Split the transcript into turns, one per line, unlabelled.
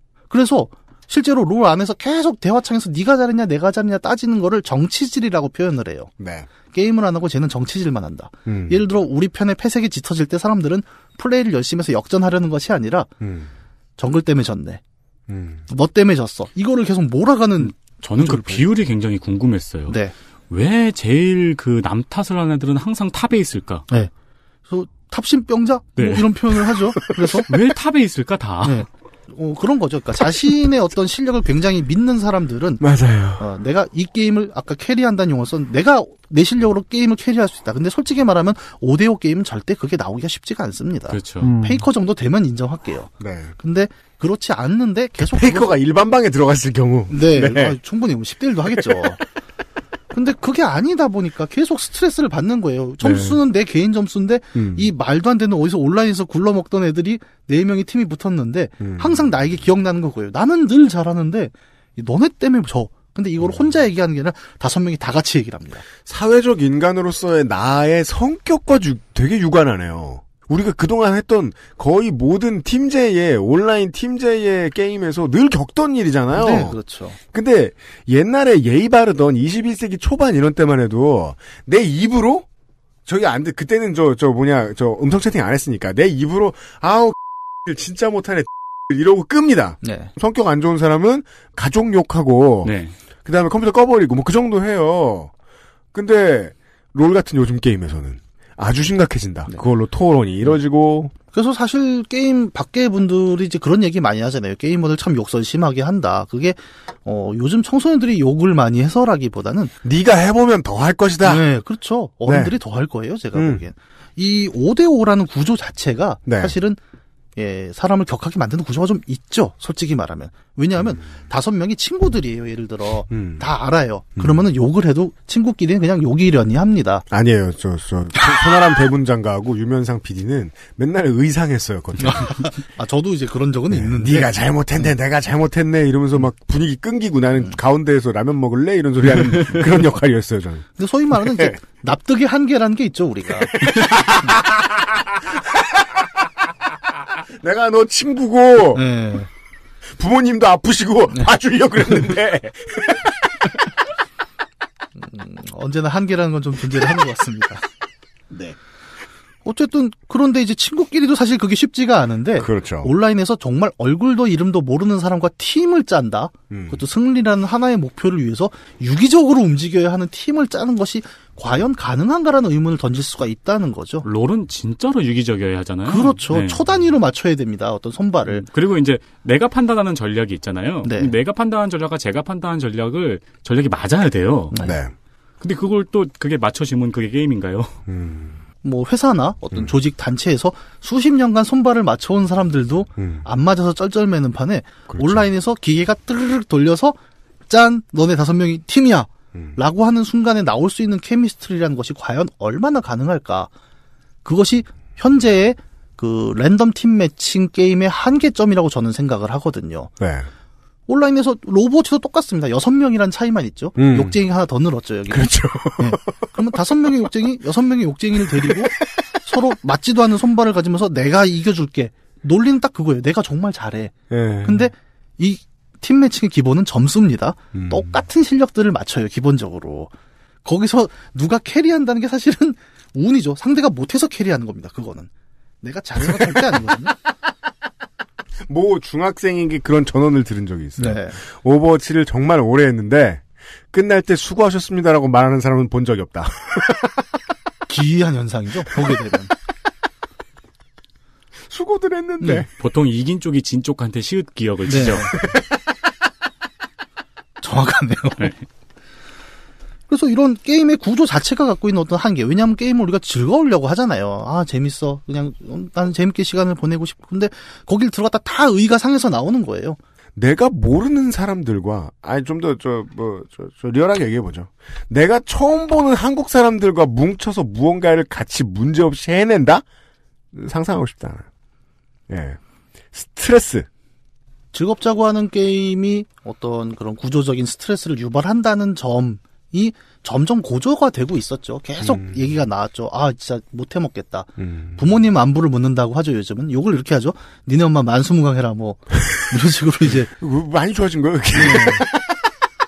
그래서 실제로 롤 안에서 계속 대화창에서 네가 잘했냐, 내가 잘했냐 따지는 거를 정치질이라고 표현을 해요.
네.
게임을 안 하고 쟤는 정치질만 한다.
음.
예를 들어 우리 편의 패색이 짙어질 때 사람들은 플레이를 열심히 해서 역전하려는 것이 아니라
음.
정글 때문에 졌네.
음.
너 때문에 졌어. 이거를 계속 몰아가는
저는 그 비율이 굉장히 궁금했어요.
네.
왜 제일 그 남 탓을 하는 애들은 항상 탑에 있을까?
그래서 탑신병자
네.
뭐 이런 표현을 하죠. 그래서
왜 탑에 있을까 다?
네. 어, 그런 거죠. 그러니까 자신의 어떤 실력을 굉장히 믿는 사람들은
맞아요.
어, 내가 이 게임을 아까 캐리한다는 용어 쓴 내가 내 실력으로 게임을 캐리할 수 있다. 근데 솔직히 말하면 5대5 게임은 절대 그게 나오기가 쉽지가 않습니다.
그렇죠.
음.
페이커 정도 되면 인정할게요.
네.
근데 그렇지 않는데 계속
페이커가 일반 방에 들어갔을 경우.
네,
네.
아, 충분히 10대 1도 하겠죠. 근데 그게 아니다 보니까 계속 스트레스를 받는 거예요. 점수는 내 개인 점수인데
음.
이 말도 안 되는 어디서 온라인에서 굴러먹던 애들이 네 명이 팀이 붙었는데
음.
항상 나에게 기억나는 거고요. 나는 늘 잘하는데 너네 때문에 져. 근데 이걸 혼자 얘기하는 게 아니라 다섯 명이 다 같이 얘기를 합니다.
사회적 인간으로서의 나의 성격과 유- 되게 유관하네요. 우리가 그동안 했던 거의 모든 팀제의 온라인 팀제의 게임에서 늘 겪던 일이잖아요.
네, 그렇죠.
근데 옛날에 예의 바르던 21세기 초반 이런 때만 해도 내 입으로 저기 안 돼. 그때는 저 저 뭐냐 저 음성 채팅 안 했으니까 내 입으로 아우 진짜 못하네 이러고 끕니다.
네.
성격 안 좋은 사람은 가족 욕하고
네.
그 다음에 컴퓨터 꺼버리고 뭐 그 정도 해요. 근데 롤 같은 요즘 게임에서는 아주 심각해진다.
네.
그걸로 토론이 이뤄지고
그래서 사실 게임 밖에 분들이 이제 그런 얘기 많이 하잖아요. 게이머들 참 욕설 심하게 한다. 그게 어 요즘 청소년들이 욕을 많이 해서라기보다는
네가 해보면 더 할 것이다.
네, 그렇죠. 어른들이 더할 거예요. 제가
음.
보기엔 이 5대 5라는 구조 자체가
네.
사실은 예, 사람을 격하게 만드는 구조가 좀 있죠. 솔직히 말하면. 왜냐하면 다섯 명이 친구들이에요. 예를 들어
음.
다 알아요. 그러면은 욕을 해도 친구끼리는 그냥 욕이려니 합니다.
아니에요. 저, 저, 손아람 대문장가하고 유면상 PD는 맨날 의상했어요.
아 저도 이제 그런 적은 있는데.
네가 잘못했네, 내가 잘못했네 이러면서 막 분위기 끊기고 나는 가운데에서 라면 먹을래 이런 소리 하는 그런 역할이었어요. 저는.
근데 소위 말하는 이제 납득의 한계라는 게 있죠 우리가.
내가 너 친구고
네.
부모님도 아프시고 봐주려고 그랬는데
언제나 한계라는 건 좀 존재를 하는 것 같습니다.
네.
어쨌든 그런데 이제 친구끼리도 사실 그게 쉽지가 않은데
그렇죠.
온라인에서 정말 얼굴도 이름도 모르는 사람과 팀을 짠다.
음.
그것도 승리라는 하나의 목표를 위해서 유기적으로 움직여야 하는 팀을 짜는 것이 과연 가능한가라는 의문을 던질 수가 있다는 거죠.
롤은 진짜로 유기적이어야 하잖아요.
그렇죠.
네.
초 단위로 맞춰야 됩니다. 어떤 손발을.
그리고 이제 내가 판단하는 전략이 있잖아요.
네.
내가 판단한 전략과 제가 판단한 전략을 전략이 맞아야 돼요.
네.
근데 그걸 또 그게 맞춰지면 그게 게임인가요?
음.
뭐 회사나 어떤 조직 단체에서 수십 년간 손발을 맞춰온 사람들도
음.
안 맞아서 쩔쩔매는 판에
그렇죠.
온라인에서 기계가 뜨르륵 돌려서 짠 너네 다섯 명이 팀이야
음.
라고 하는 순간에 나올 수 있는 케미스트리라는 것이 과연 얼마나 가능할까 그것이 현재의 그 랜덤 팀 매칭 게임의 한계점이라고 저는 생각을 하거든요
네.
온라인에서 로봇도 똑같습니다 여섯 명이란 차이만 있죠
음.
욕쟁이 하나 더 늘었죠 여기
그렇죠.
그러면 다섯 명의 욕쟁이, 여섯 명의 욕쟁이를 데리고 서로 맞지도 않는 손발을 가지면서 내가 이겨줄게. 논리는 딱 그거예요. 내가 정말 잘해.
예.
근데 이 팀 매칭의 기본은 점수입니다.
음.
똑같은 실력들을 맞춰요, 기본적으로. 거기서 누가 캐리한다는 게 사실은 운이죠. 상대가 못해서 캐리하는 겁니다, 그거는. 내가 잘해서 절대 아니거든요.
모 중학생에게 그런 전언을 들은 적이 있어요.
네.
오버워치를 정말 오래 했는데 끝날 때 수고하셨습니다라고 말하는 사람은 본 적이 없다.
기이한 현상이죠, 보게 되면.
수고들 했는데.
네.
보통 이긴 쪽이 진 쪽한테 시읒 기억을
네.
치죠.
정확하네요.
네.
그래서 이런 게임의 구조 자체가 갖고 있는 어떤 한계. 왜냐하면 게임을 우리가 즐거우려고 하잖아요. 아, 재밌어. 그냥, 음, 나는 재밌게 시간을 보내고 싶고. 근데 거길 들어갔다 다 의가 상해서 나오는 거예요.
내가 모르는 사람들과 아니 좀 더 저 뭐 저 저 리얼하게 얘기해 보죠. 내가 처음 보는 한국 사람들과 뭉쳐서 무언가를 같이 문제 없이 해낸다? 상상하고 싶다. 예. 스트레스.
즐겁자고 하는 게임이 어떤 그런 구조적인 스트레스를 유발한다는 점이 점점 고조가 되고 있었죠. 계속
음.
얘기가 나왔죠. 아, 진짜 못해 먹겠다.
음.
부모님 안부를 묻는다고 하죠, 요즘은. 욕을 이렇게 하죠. 니네 엄마 만수무강해라, 뭐. 이런 식으로 이제
많이 좋아진 거예요. 그게?